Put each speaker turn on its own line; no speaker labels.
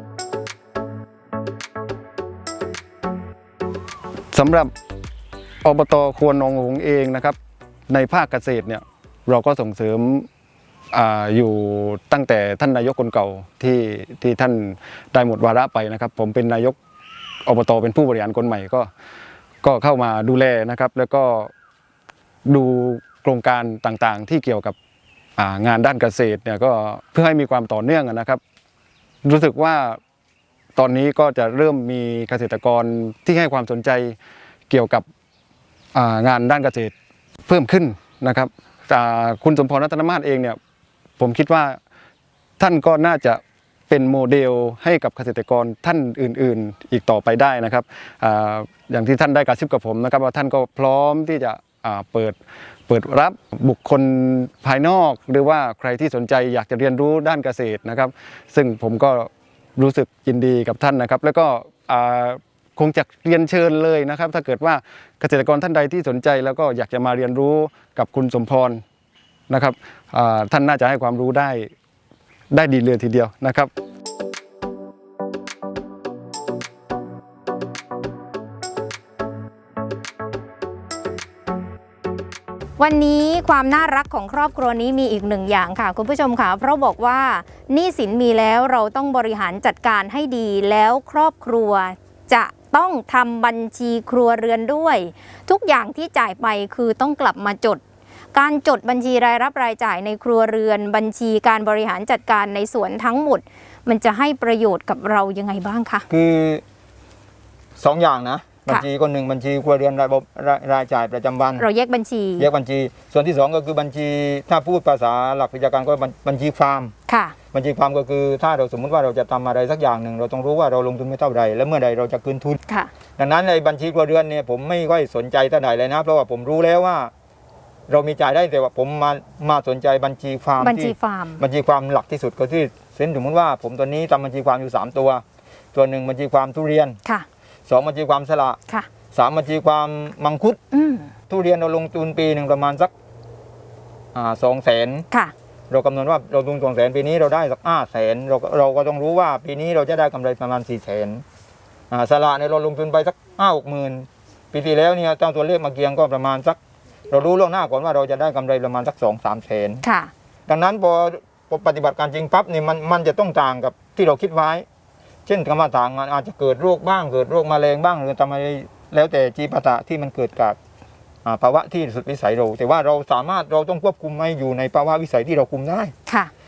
สำหรับอบตควรหนองหงเองนะครับ ในภาคเกษตรเนี่ยเราก็ส่งเสริมออยู่ตั้งแต่ท่านนายกคนเก่าที่ที่ท่านได้หมดวาระไปนะครับ ผมเป็นนายกอบตเป็นผู้บริหารคนใหม่ก็ก็เข้ามาดูแลนะครับ แล้วก็ดูโครงการต่างๆ ที่เกี่ยวกับงานด้านเกษตรเนี่ยก็เพื่อให้มีความต่อเนื่องนะครับ รู้สึกว่า ตอนนี้ก็จะเริ่มมีเกษตรกรที่ให้ความสนใจเกี่ยวกับงานด้านเกษตรเพิ่มขึ้นนะครับแต่คุณสมพรรัตนมาศเองเนี่ยผมคิดว่าท่านก็น่าจะเป็นโมเดลให้กับเกษตรกรท่านอื่น ๆ อีกต่อไปได้นะครับออย่างที่ท่านได้กระซิบกับผมนะครับ ว่าท่านก็พร้อมที่จะเปิดเปิดรับบุคคลภายนอก หรือว่าใครที่สนใจอยากจะเรียนรู้ด้านเกษตรนะครับ ซึ่งผมก็ รู้สึกยินดีกับท่านนะครับ แล้วก็คงจะเรียนเชิญเลยนะครับ ถ้าเกิดว่าเกษตรกรท่านใดที่สนใจ แล้วก็อยากจะมาเรียนรู้กับคุณสมพรนะครับท่านน่าจะให้ความรู้ได้ได้ดีเลยทีเดียวนะครับ
วันนี้ความน่ารักของครอบครัวนี้มีอีกหนึ่งอย่างค่ะ คุณผู้ชมค่ะ เพราะบอกว่านี้สินมีแล้วเราต้องบริหารจัดการให้ดีแล้วครอบครัวจะต้องทำบัญชีครัวเรือนด้วย ทุกอย่างที่จ่ายไปคือต้องกลับมาจด การจดบัญชีรายรับรายจ่ายในครัวเรือน บัญชีการบริหารจัดการในสวนทั้งหมด มันจะให้ประโยชน์กับเรายังไงบ้างคะ
คือสองอย่างนะ บัญชีคนหนึ่งบัญชีครัวเรือนรายบบรายรายจ่ายประจำวัน
เราแยกบัญชี
แยกบัญชี ส่วนที่สองก็คือบัญชี ถ้าพูดภาษาหลักวิชาการก็บัญบัญชีฟาร์ม
ค่ะ
บัญชีฟาร์มก็คือถ้าเราสมมุติว่าเราจะทำอะไรสักอย่างหนึ่งเราต้องรู้ว่าเราลงทุนไม่เท่าไหร่และเมื่อใดเราจะคืนทุน
ค่ะ
ดังนั้นในบัญชีครัวเรือนเนี่ยผมไม่ค่อยสนใจเท่าไหร่เลยนะเพราะว่าผมรู้แล้วว่าเรามีจ่ายได้แต่ว่าผมมามาสนใจบัญชีฟาร์ม
บัญชี
ที่
ฟาร์ม
บัญชีความหลักที่สุดก็ที่เช่นสมมติว่าผมตอนนี้ทำบัญชีความอยู่ 3 ตัว ตัวหนึ่งบัญชีความทุเรียน
ค่ะ
สองบัญชีความสละ
ค่ะ
สามบัญชีความมังคุด
อืม
ทุเรียนเราลงทุนปีหนึ่งประมาณสักสองแสน
ค่ะ
เราคำนวณว่าเราลงทุนสองแสนปีนี้เราได้สักห้าแสนเราก็เราก็ต้องรู้ว่าปีนี้เราจะได้กำไรประมาณสี่แสนสละเนี่ยเราลงทุนไปสักห้าหกหมื่นปีที่แล้วเนี่ยเจ้าตัวเลขมาเกียงก็ประมาณสัก เรารู้ล่วงหน้าก่อนว่าเราจะได้กำไรประมาณสักสองสามแสน
ค่ะ
ดังนั้นพอพอปฏิบัติการจริงปั๊บเนี่ยมันมันจะต้องต่างกับที่เราคิดไว้ เช่นคำว่าต่างงานอาจจะเกิดโรคบ้างเกิดโรคมะเร็งบ้างหรือทำอะไรแล้วแต่จีปาตะที่มันเกิดกับอ่าภาวะที่สุดวิสัยเรา แต่ว่าเราสามารถเราต้องควบคุมให้อยู่ในภาวะวิสัยที่เราคุมได้
ค่ะ